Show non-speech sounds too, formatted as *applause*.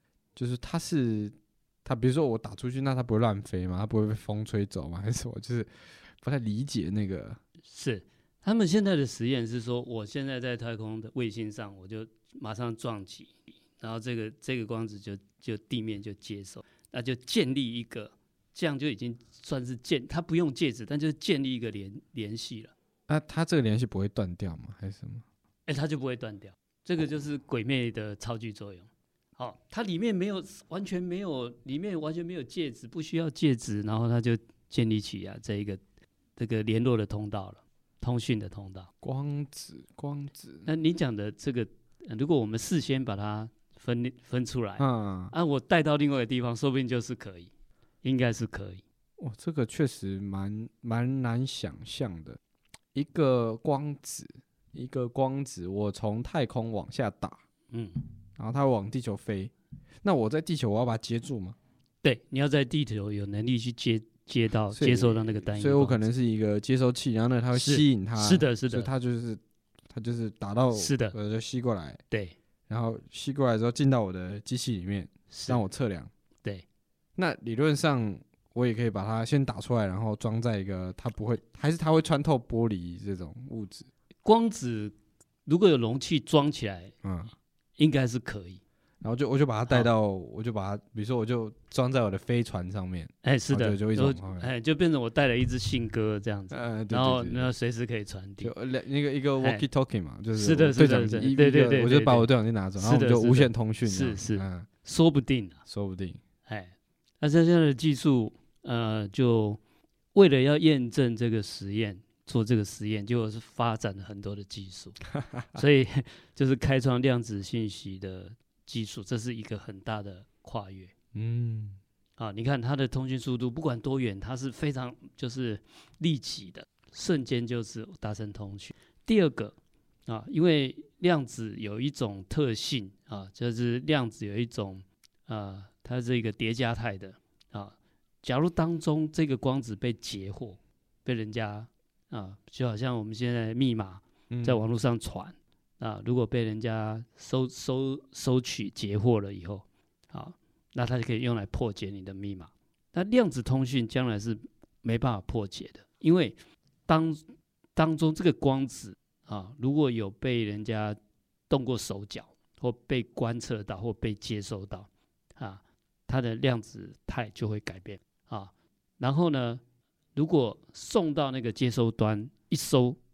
就是它是它，比如说我打出去，那它不会乱飞吗？它不会被风吹走吗？还 *laughs* 是我就是不太理解那个？是他们现在的实验是说，我现在在太空的卫星上，我就马上撞击，然后这个这个光子就就地面就接收，那就建立一个，这样就已经算是建，它不用介质，但就是建立一个联联系了，那它这个联系不会断掉吗？还是什么？哎，它就不会断掉。这个就是鬼魅的超距作用。好、它里面没有完全没有，里面完全没有介质，不需要介质，然后它就建立起啊这一个这个联络的通道了，通讯的通道。光子，光子，那你讲的这个，呃如果我们事先把它分分出来，嗯，啊，我带到另外一个地方，说不定就是可以，应该是可以。哇，这个确实蛮蛮难想象的。一个光子，一个光子，我从太空往下打，嗯，然后它往地球飞。那我在地球，我要把它接住吗？对，你要在地球有能力去接接到所以接收到那个单一光子，所以我可能是一个接收器，然后呢，它会是吸引它。是，的，是所以的，它就是它就是打到，是的我就吸过来，对，然后吸过来之后进到我的机器里面，是让我测量。对，那理论上我也可以把它先打出来，然后装在一个它不会，还是它会穿透玻璃这种物质。光子如果有容器装起来，嗯。应该是可以。然后就我就把它带好到，我就把它，比如说我就装在我的飞船上面，哎，是哦的，对就一就种哎，就变成我带了一只信鸽这样子，呃，对然后对对那随时可以传递就。呃两那个一个哎 walkie talkie 嘛，就是是的我是对的讲是的机一对一对个对我对就把对我对讲机拿走，然是后我们的就是无的线通讯这是样，是嗯，说不定啊，说不定，哎，那现在的技术，呃，就为了要验证这个实验，做这个实验，就是发展了很多的技 *laughs* 术，所以就是开创量子信息的技术，这是一个很大的跨越。嗯，啊，你看它的通讯速度不管多远，它是非常就是立即的，瞬间就是达成通讯。第二个啊，因为量子有一种特性啊，就是量子有一种啊，它是一个叠加态的啊。假如当中这个光子被截获，被人家啊，就好像我们现在密码嗯在网络上传啊，如果被人家收收收取截获了以后，啊，那它就可以用来破解你的密码。那量子通讯将来是没办法破解的，因为当当中这个光子啊，如果有被人家动过手脚，或被观测到，或被接收到，啊，它的量子态就会改变啊。然后呢，如果送到那个接收端一搜，